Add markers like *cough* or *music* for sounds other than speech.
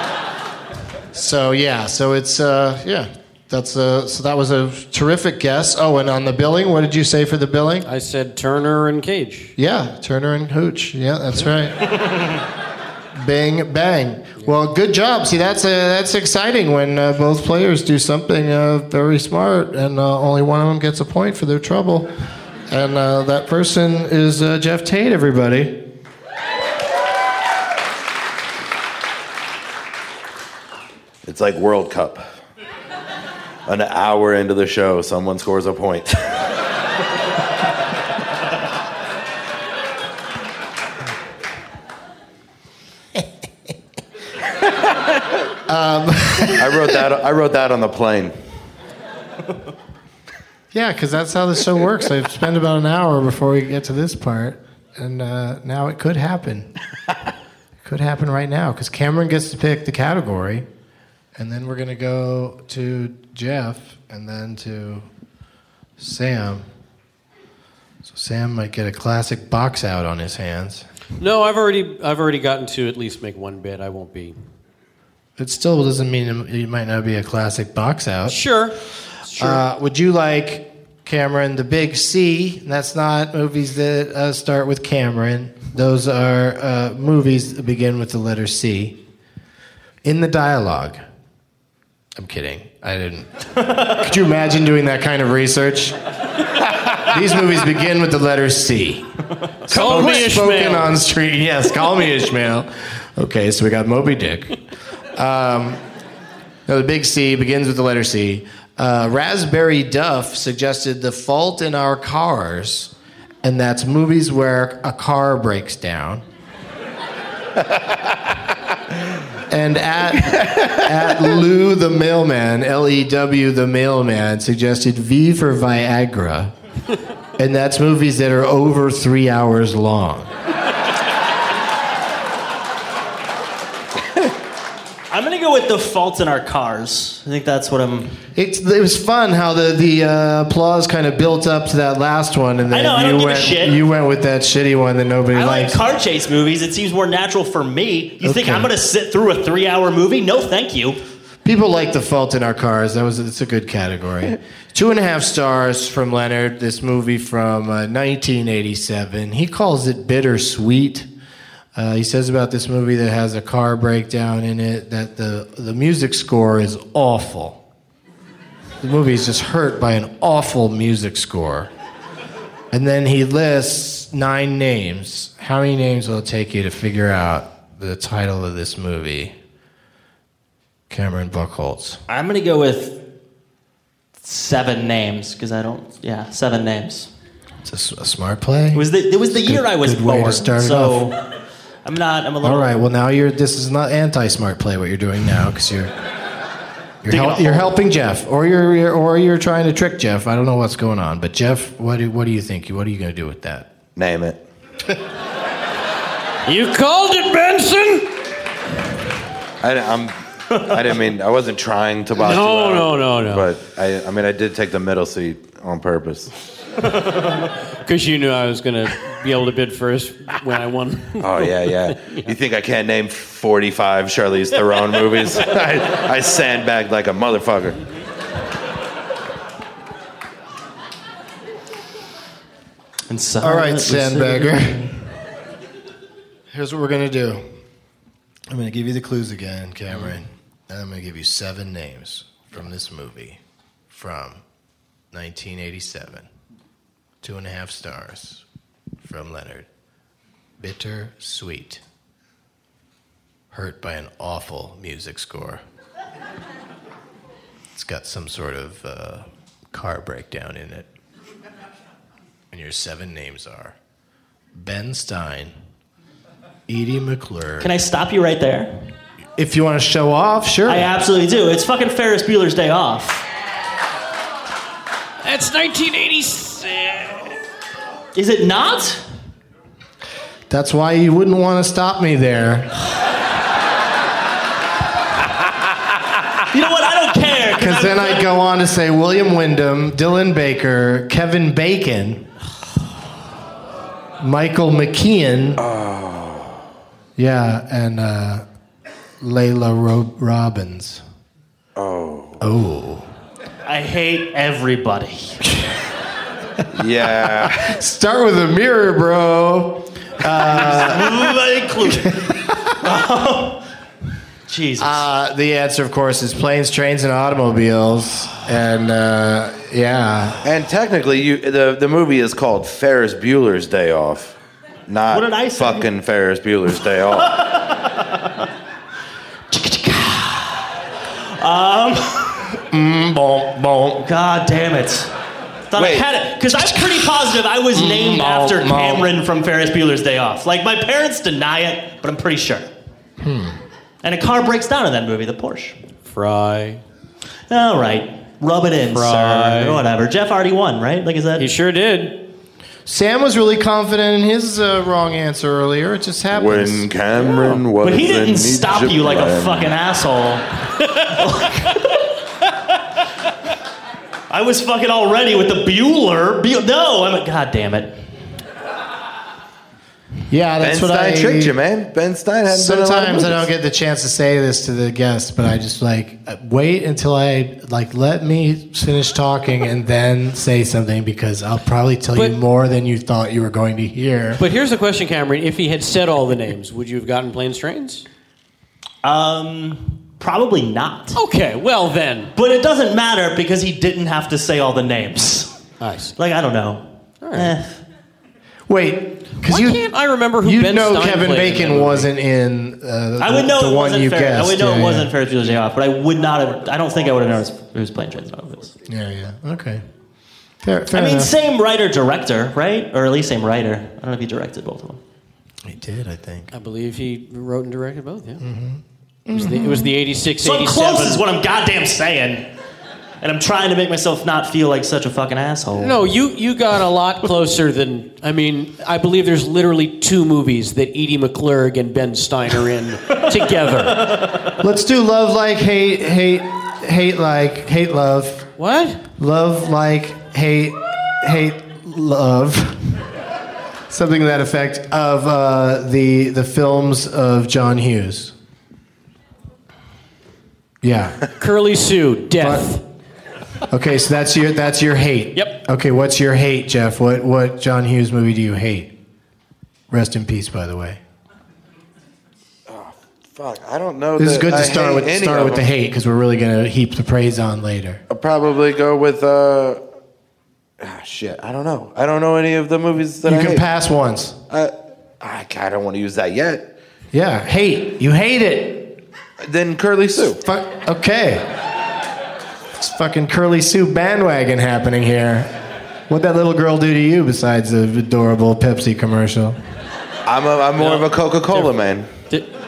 so yeah. So it's uh, yeah. That's a, so that was a terrific guess. Oh, and on the billing, what did you say for the billing? I said Turner and Cage. Yeah, Turner and Hooch. Yeah, that's right. Bing bang. Well, good job. See, that's uh that's exciting when uh, both players do something uh, very smart, and uh, only one of them gets a point for their trouble. And uh, that person is uh, Jeff Tate. Everybody. It's like World Cup. An hour into the show, someone scores a *laughs* point. Um, *laughs* I wrote that. I wrote that on the plane. Yeah, because that's how this show works. I've spent about an hour before we get to this part, and uh, now it could happen. it could happen right now because Cameron gets to pick the category, and then we're gonna go to Jeff, and then to Sam. So Sam might get a classic box out on his hands. No, I've already I've already gotten to at least make one bid. I won't be It still doesn't mean it might not be a classic box out. sure. Sure. Uh, would you like Cameron the Big C? And That's not movies that uh, start with Cameron. Those are uh, movies that begin with the letter C. In the dialogue. I'm kidding. I didn't. *laughs* Could you imagine doing that kind of research? *laughs* These movies begin with the letter C. Call me Spoken Ishmael. on street. Yes, call me Ishmael. Okay, so we got Moby Dick. Um, no, the big C begins with the letter C. Uh, Raspberry Duff suggested The Fault in Our Cars, and that's movies where a car breaks down. *laughs* and at, at Lou the Mailman, L E W the Mailman, suggested V for Viagra, and that's movies that are over three hours long. I I'm gonna go with the faults in our cars. I think that's what I'm. It, it was fun how the the uh, applause kind of built up to that last one, and then I know, you I don't give a went shit. you went with that shitty one that nobody I like liked. car chase movies. It seems more natural for me. You think Okay. I'm gonna sit through a three-hour movie? No, thank you. People like the fault in our cars. That was it's a good category. Two and a half stars from Leonard. This movie from uh, 1987. He calls it bittersweet. Uh, he says about this movie that has a car breakdown in it that the the music score is awful. The movie is just hurt by an awful music score. And then he lists nine names. How many names will it take you to figure out the title of this movie? Cameron Buckholz. I'm gonna go with seven names because I don't. Yeah, seven names. It's a s- a, smart play. It was the it was the year Good- I was good way to born. start it so I'm not. I'm a little. All right. Well, now you're. This is not anti-smart play. What you're doing now, because you're you're, Digging hel- a hole. you're helping Jeff, or you're, you're or you're trying to trick Jeff. I don't know what's going on, but Jeff, what do, what do you think? What are you going to do with that? Name it. You called it, Benson. I, I'm. I didn't mean. I wasn't trying to box you No, out, no, no, no. But I. I mean, I did take the middle seat *laughs* on purpose. Because you knew I was going to be able to bid first when I won. Oh yeah, yeah. You think I can't name 45 Charlize Theron movies? *laughs* I, I sandbagged like a motherfucker. And so- All right, sandbagger. *laughs* Here's what we're going to do. I'm going to give you the clues again, Cameron. And I'm going to give you seven names from this movie from 1987. Two and a half stars from Leonard. Bitter sweet. Hurt by an awful music score. It's got some sort of uh, car breakdown in it. And your seven names are Ben Stein, Edie McClure. Can I stop you right there? if you want to show off, sure. I absolutely do. It's fucking Ferris Bueller's Day Off. That's 1986. Is it not? That's why you wouldn't want to stop me there. You know what? I don't care. 'cause Because then I'd go on to say William Wyndham, Dylan Baker, Kevin Bacon, Michael McKeon. Yeah, and uh, Layla Ro- Robbins. Oh. I hate everybody. Yeah. Oh. Start with a mirror, bro. Everybody *laughs* included. Jesus. Uh, the answer, of course, is planes, trains, and automobiles. And uh, yeah, And technically, you the the movie is called Ferris Bueller's Day Off, not What did I say? fucking Ferris Bueller's Day Off. bonk, bonk. God damn it. Thought Wait. *laughs* I had it. Because I'm pretty positive I was named no, after no. *laughs* Cameron from Ferris Bueller's Day Off. Like, my parents deny it, but I'm pretty sure. Hmm. And a car breaks down in that movie, the Porsche. Fry. All right. Rub it in, Right. sir. Or whatever. Jeff already won, right? Like, is that. He sure did. Sam was really confident in his uh, wrong answer earlier. It just happens. when Cameron was But he in didn't stop you like a Japan. fucking *laughs* asshole. *laughs* I was fucking already with the Bueller. Bu- no, I'm a. God damn it. yeah, Ben that's what Stein I tricked you, man. Ben Stein hadn't Sometimes I been in a lot don't of movies. get the chance to say this to the guests, but I just like uh, wait until I like let me finish talking and then say something because I'll probably tell But- you more than you thought you were going to hear. But here's the question, Cameron. If he had said all the names, would you have gotten planes, trains? Um, probably not. Okay, well then. But it doesn't matter because he didn't have to say all the names. Nice. Like I don't know. All right. Eh. Wait, because Why you can't I remember who you Ben know Stein Kevin played in that Bacon movie? wasn't in uh, I would the- know the it one wasn't you Ferris. guessed. I would know yeah, it yeah. wasn't Ferris Bueller's Day Off, but I would not have. I don't think I would have known it was- it was playing Trains and Automobiles. Yeah, yeah. Okay. Fair, fair I mean, enough. same writer director, right? Or at least same writer. I don't know if he directed both of them. he did, I think. I believe he wrote and directed both. Yeah. Mm-hmm. It, was the, it was the 86, So I'm 87. close is what I'm goddamn saying, and I'm trying to make myself not feel like such a fucking asshole. no, you, you got a lot closer than. I mean, I believe there's *laughs* literally two movies that Edie McClurg and Ben Stein are in together. Let's do love like hate, hate, hate like hate love. What? Love like hate, hate love. Something to that effect of uh, the the films of John Hughes. Yeah. Curly Sue, death. Okay, so that's your that's your hate. Yep. Okay, what's your hate, Jeff? What what John Hughes movie do you hate? Rest in peace, by the way. Fuck, I don't know. This is that good to I start hate with any start of with the them. hate because we're really gonna heap the praise on later. I'll probably go with uh, ah, shit. I don't know. I don't know any of the movies that you I can hate. pass once. I, I, I don't want to use that yet. Yeah, hate. You hate it. Then Curly Sue. Fuck. Okay. It's fucking curly Sue bandwagon happening here. What that little girl do to you besides the adorable Pepsi commercial? I'm a, I'm more of a Coca-Cola man. Di-